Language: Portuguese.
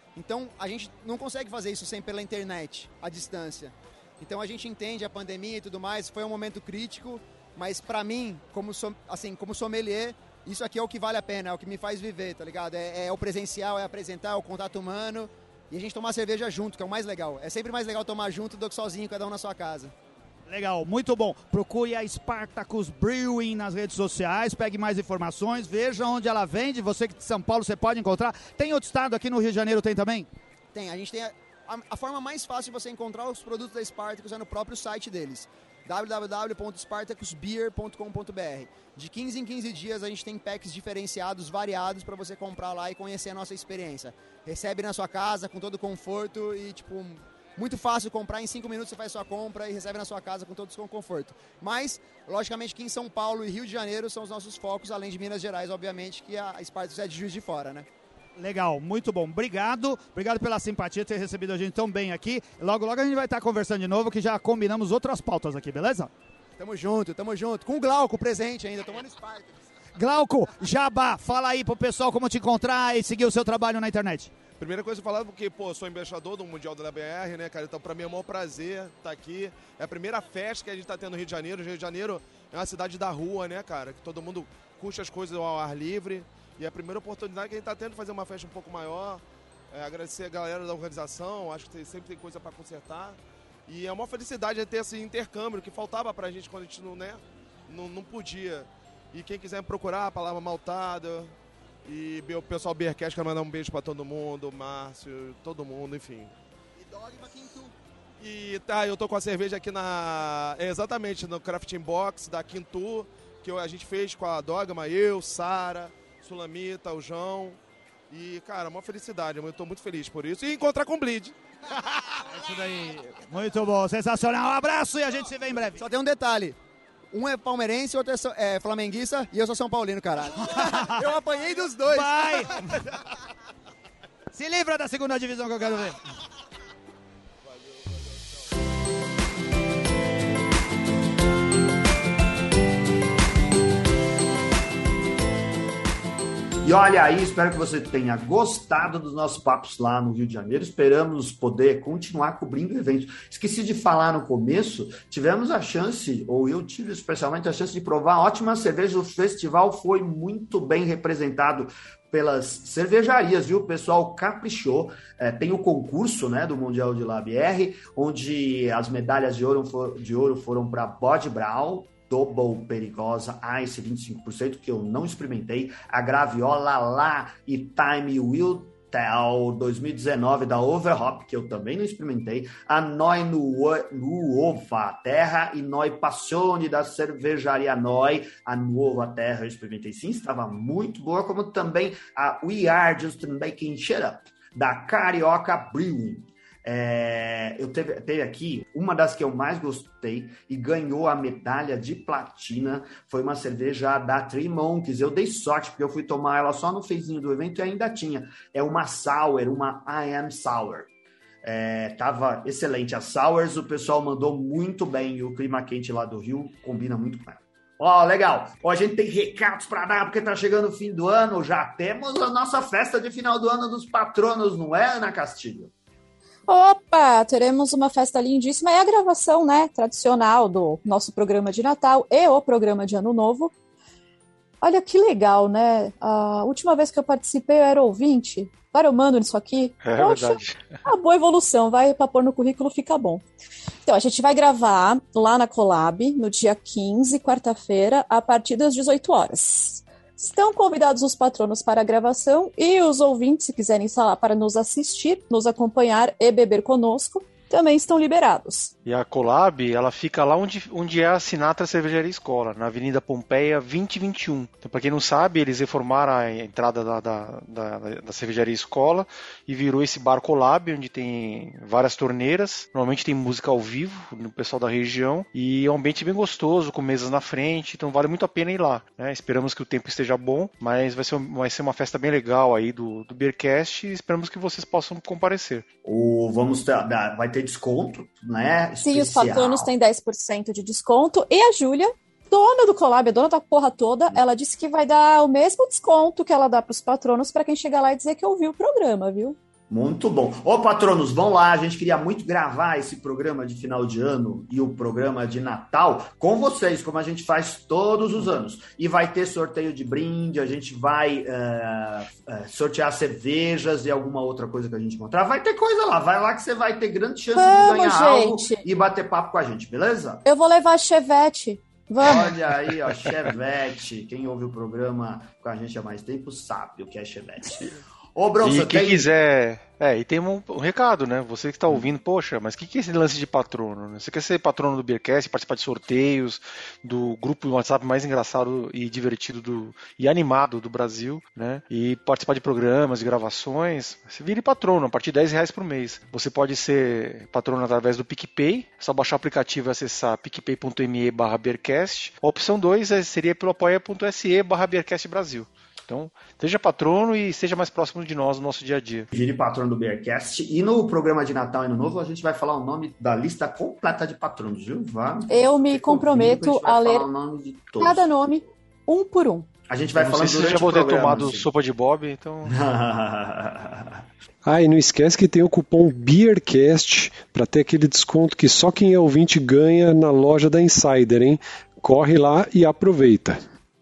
Então a gente não consegue fazer isso sem pela internet, à distância. Então a gente entende a pandemia e tudo mais, foi um momento crítico, mas para mim, como assim, como sommelier, isso aqui é o que vale a pena, é o que me faz viver, tá ligado? É, é o presencial, é apresentar, é o contato humano e a gente tomar cerveja junto, que é o mais legal. É sempre mais legal tomar junto do que sozinho, cada um na sua casa. Legal, muito bom. Procure a Spartacus Brewing nas redes sociais, pegue mais informações, veja onde ela vende. Você que de São Paulo você pode encontrar. Tem outro estado aqui no Rio de Janeiro tem também? Tem, a gente tem a, a, a forma mais fácil de você encontrar os produtos da Spartacus é no próprio site deles www.spartacusbeer.com.br. De 15 em 15 dias a gente tem packs diferenciados, variados para você comprar lá e conhecer a nossa experiência. Recebe na sua casa com todo conforto e tipo muito fácil comprar, em 5 minutos você faz sua compra e recebe na sua casa com todo o conforto. Mas, logicamente, que em São Paulo e Rio de Janeiro são os nossos focos, além de Minas Gerais, obviamente, que a Spartacus é de Juiz de Fora, né? Legal, muito bom. Obrigado. Obrigado pela simpatia ter recebido a gente tão bem aqui. Logo, logo a gente vai estar conversando de novo, que já combinamos outras pautas aqui, beleza? Tamo junto, tamo junto. Com o Glauco presente ainda, tomando Spartacus. Glauco, Jabá, fala aí pro pessoal como te encontrar e seguir o seu trabalho na internet. Primeira coisa falar porque, pô, sou embaixador do Mundial da BR, né, cara? Então, pra mim é um maior prazer estar tá aqui. É a primeira festa que a gente tá tendo no Rio de Janeiro. O Rio de Janeiro é uma cidade da rua, né, cara? Que todo mundo curte as coisas ao ar livre. E é a primeira oportunidade que a gente tá tendo de fazer uma festa um pouco maior. É, agradecer a galera da organização. Acho que sempre tem coisa para consertar. E é uma felicidade ter esse intercâmbio que faltava pra gente quando a gente não, né, não, não podia. E quem quiser procurar, a palavra maltada, e o pessoal Beercast quer mandar um beijo pra todo mundo, Márcio, todo mundo, enfim. E Dogma Quintu. E tá, eu tô com a cerveja aqui na. Exatamente, no Crafting Box da Quintu, que a gente fez com a Dogma, eu, Sara, Sulamita, o João. E, cara, uma felicidade, eu tô muito feliz por isso. E encontrar com o Bleed. É isso daí. Muito bom, sensacional. Um abraço e a gente se vê em breve. Só tem um detalhe. Um é palmeirense, outro é, é flamenguista e eu sou São Paulino, caralho. eu apanhei dos dois. Vai! se livra da segunda divisão que eu quero ver. E olha aí, espero que você tenha gostado dos nossos papos lá no Rio de Janeiro. Esperamos poder continuar cobrindo o evento. Esqueci de falar no começo, tivemos a chance, ou eu tive especialmente a chance de provar ótima cerveja. O festival foi muito bem representado pelas cervejarias, viu? O pessoal caprichou. É, tem o concurso né, do Mundial de Lab R, onde as medalhas de ouro, for, de ouro foram para Bod Brown, Double Perigosa Ice 25%, que eu não experimentei, a Graviola lá e Time Will Tell 2019 da Overhop, que eu também não experimentei, a Noi Nuova Terra e Noi Passione da cervejaria Noi, a Nuova Terra eu experimentei sim, estava muito boa, como também a We Are Just Making Shit Up da Carioca Brewing. É, eu teve, teve aqui uma das que eu mais gostei e ganhou a medalha de platina. Foi uma cerveja da Three Monkeys. Eu dei sorte porque eu fui tomar ela só no fezinho do evento e ainda tinha. É uma sour, uma I Am Sour. É, tava excelente. A sours o pessoal mandou muito bem. E o clima quente lá do Rio combina muito com ela. Ó, oh, legal. Ó, a gente tem recados para dar, porque tá chegando o fim do ano. Já temos a nossa festa de final do ano dos patronos, não é, Ana Castilho? Opa, teremos uma festa lindíssima. É a gravação, né, tradicional do nosso programa de Natal e o programa de Ano Novo. Olha que legal, né? A última vez que eu participei eu era ouvinte. Agora eu mando nisso aqui. É Poxa, verdade. Uma boa evolução, vai para pôr no currículo, fica bom. Então, a gente vai gravar lá na Colab no dia 15, quarta-feira, a partir das 18 horas. Estão convidados os patronos para a gravação e os ouvintes, se quiserem lá para nos assistir, nos acompanhar e beber conosco, também estão liberados. E a Colab, ela fica lá onde, onde é a Sinatra Cervejaria Escola, na Avenida Pompeia 2021. Então, para quem não sabe, eles reformaram a entrada da, da, da, da, Cervejaria Escola e virou esse bar Colab, onde tem várias torneiras. Normalmente tem música ao vivo, no pessoal da região. E é um ambiente bem gostoso, com mesas na frente, então vale muito a pena ir lá. Né? Esperamos que o tempo esteja bom, mas vai ser, vai ser uma festa bem legal aí do, do Beercast e esperamos que vocês possam comparecer. O, vamos ter, vai ter desconto, né? Especial. Sim, os patronos têm 10% de desconto. E a Júlia, dona do Collab, dona da porra toda, ela disse que vai dar o mesmo desconto que ela dá para os patronos para quem chegar lá e dizer que ouviu o programa, viu? Muito bom. Ô, patronos, vão lá. A gente queria muito gravar esse programa de final de ano e o programa de Natal com vocês, como a gente faz todos os anos. E vai ter sorteio de brinde, a gente vai uh, uh, sortear cervejas e alguma outra coisa que a gente encontrar. Vai ter coisa lá. Vai lá que você vai ter grande chance Vamos, de ganhar gente. algo e bater papo com a gente, beleza? Eu vou levar a Chevette. Vamos. Olha aí, ó, Chevette. Quem ouve o programa com a gente há mais tempo sabe o que é Chevette. Ô, Bronson, e quem tem... quiser. É, e tem um, um recado, né? Você que está ouvindo, poxa, mas o que, que é esse lance de patrono? Né? Você quer ser patrono do Beercast, participar de sorteios, do grupo WhatsApp mais engraçado e divertido do, e animado do Brasil, né? E participar de programas, de gravações, você vire patrono a partir de 10 reais por mês. Você pode ser patrono através do PicPay, é só baixar o aplicativo e acessar picpay.me barra Beercast. A opção 2 é, seria pelo apoia.se barra Beercast Brasil. Então, seja patrono e seja mais próximo de nós no nosso dia a dia. Vire patrono do Bearcast. E no programa de Natal e Ano Novo, a gente vai falar o nome da lista completa de patronos, viu? Vá, Eu me comprometo a, a ler nome cada nome, um por um. A gente vai sei se já vou ter tomado assim. sopa de Bob, então. ah, e não esquece que tem o cupom BeerCast para ter aquele desconto que só quem é ouvinte ganha na loja da Insider, hein? Corre lá e aproveita.